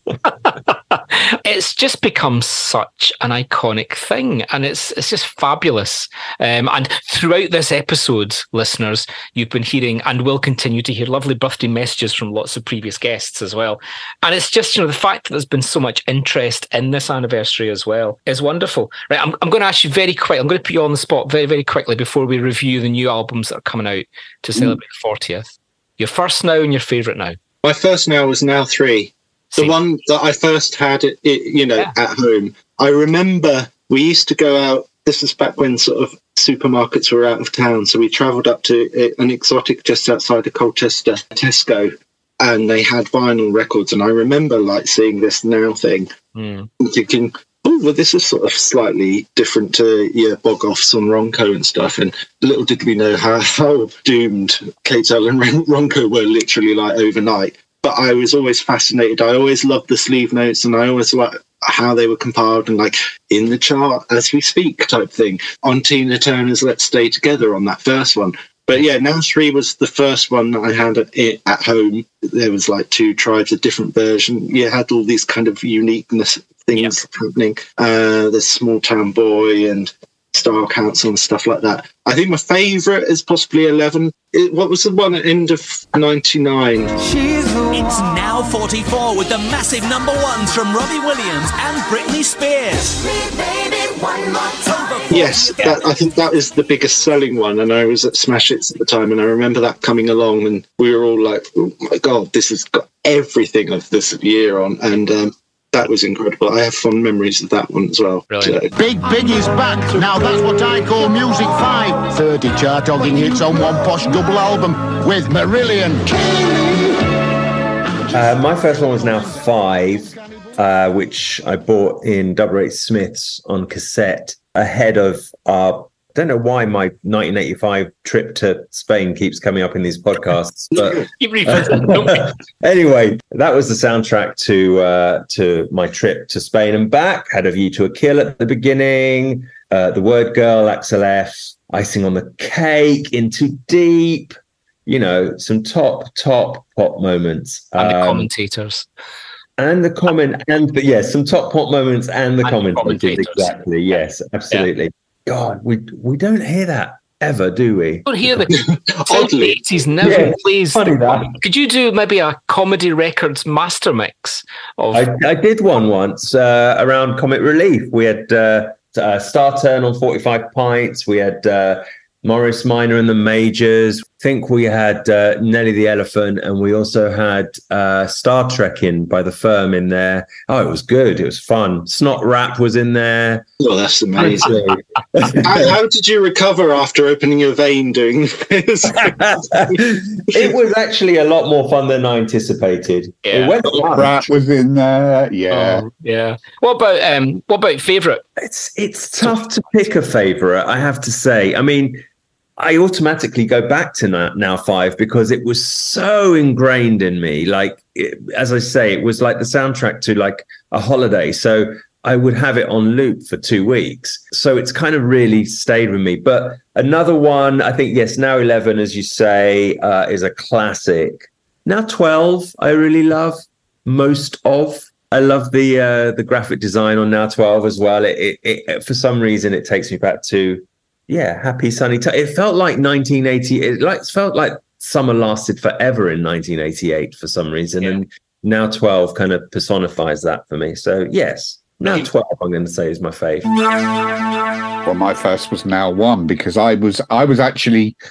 it's just become such an iconic thing and it's it's just fabulous. Um, and throughout this episode listeners you've been hearing and will continue to hear lovely birthday messages from lots of previous guests as well. And it's just you know the fact that there's been so much interest in this anniversary as well is wonderful. Right i'm, I'm going to ask you very quick i'm going to put you on the spot very very quickly before we review the new albums that are coming out to celebrate the 40th your first now and your favorite now. My first now was now three. The one that I first had, it, it, you know, Yeah. at home. I remember we used to go out. This was back when sort of supermarkets were out of town, so we travelled up to an exotic just outside of Colchester, Tesco, and they had vinyl records. And I remember like seeing this now thing, hmm. and thinking, oh, well, this is sort of slightly different to yeah, bog offs on Ronco and stuff. And little did we know how, how doomed K-tel and Ronco were literally like overnight. But I was always fascinated. I always loved the sleeve notes, and I always liked how they were compiled and like in the chart as we speak type thing on Tina Turner's Let's Stay Together on that first one. But yeah, now three was the first one that I had at, it at home. There was like two tribes, a different version. You had all these kind of uniqueness things happening. Uh, the small town boy and Style Council and stuff like that. I think my favourite is possibly eleven. It, what was the one at end of ninety nine? It's now 44 with the massive number ones from Robbie Williams and Britney Spears. Yes, that, I think that is the biggest selling one, and I was at Smash Hits at the time, and I remember that coming along, and we were all like, "Oh my god, this has got everything of this year on," and um, that was incredible. I have fond memories of that one as well. Brilliant. So- Big Big is back. Now that's what I call Music 5. 30 chart-topping hits on one posh double album with Marillion. Uh, my first one was now five, uh, which I bought in Double Eight Smiths on cassette ahead of our. I don't know why my 1985 trip to Spain keeps coming up in these podcasts, but Keep revisiting, don't we? anyway, that was the soundtrack to uh, to my trip to Spain and back. Had a view to a kill at the beginning. Uh, the word girl, Axel F, icing on the cake, into deep. You know, some top top pop moments. And the Um, commentators. and the comment and the, yes, some top pop moments and the And commentators. commentators. Exactly. Yes, absolutely. God, we we don't hear that ever, do we? Don't hear the Oddly, eighties never Yeah, plays. funny the- that. Could you do maybe a comedy records master mix of I, I did one once uh, around Comic Relief. We had uh, uh, Star Turn on 45 Pints. We had uh, Morris Minor and the Majors. I think we had uh, Nelly the Elephant, and we also had uh, Star Trekkin' by the firm in there. Oh, it was good. It was fun. Snot Rap was in there. well, that's amazing. how, how did you recover after opening your vein doing this? it was actually a lot more fun than I anticipated. Yeah. It went fun. Rat was in there. Yeah. Oh, yeah. What about um? What about favorite? It's it's tough to pick a favorite. I have to say. I mean, I automatically go back to now, five because it was so ingrained in me. Like it, as I say, it was like the soundtrack to like a holiday. So I would have it on loop for two weeks. So it's kind of really stayed with me. But another one, I think, yes, now 11, as you say, uh, is a classic. Now 12, I really love most of. I love the uh, the graphic design on Now 12 as well. It, it, it for some reason it takes me back to yeah, happy sunny time. It felt like 1980. It like felt like summer lasted forever in 1988 for some reason, Yeah. and now 12 kind of personifies that for me. So yes, now 12 I'm going to say is my fave. Well, my first was now one because I was I was actually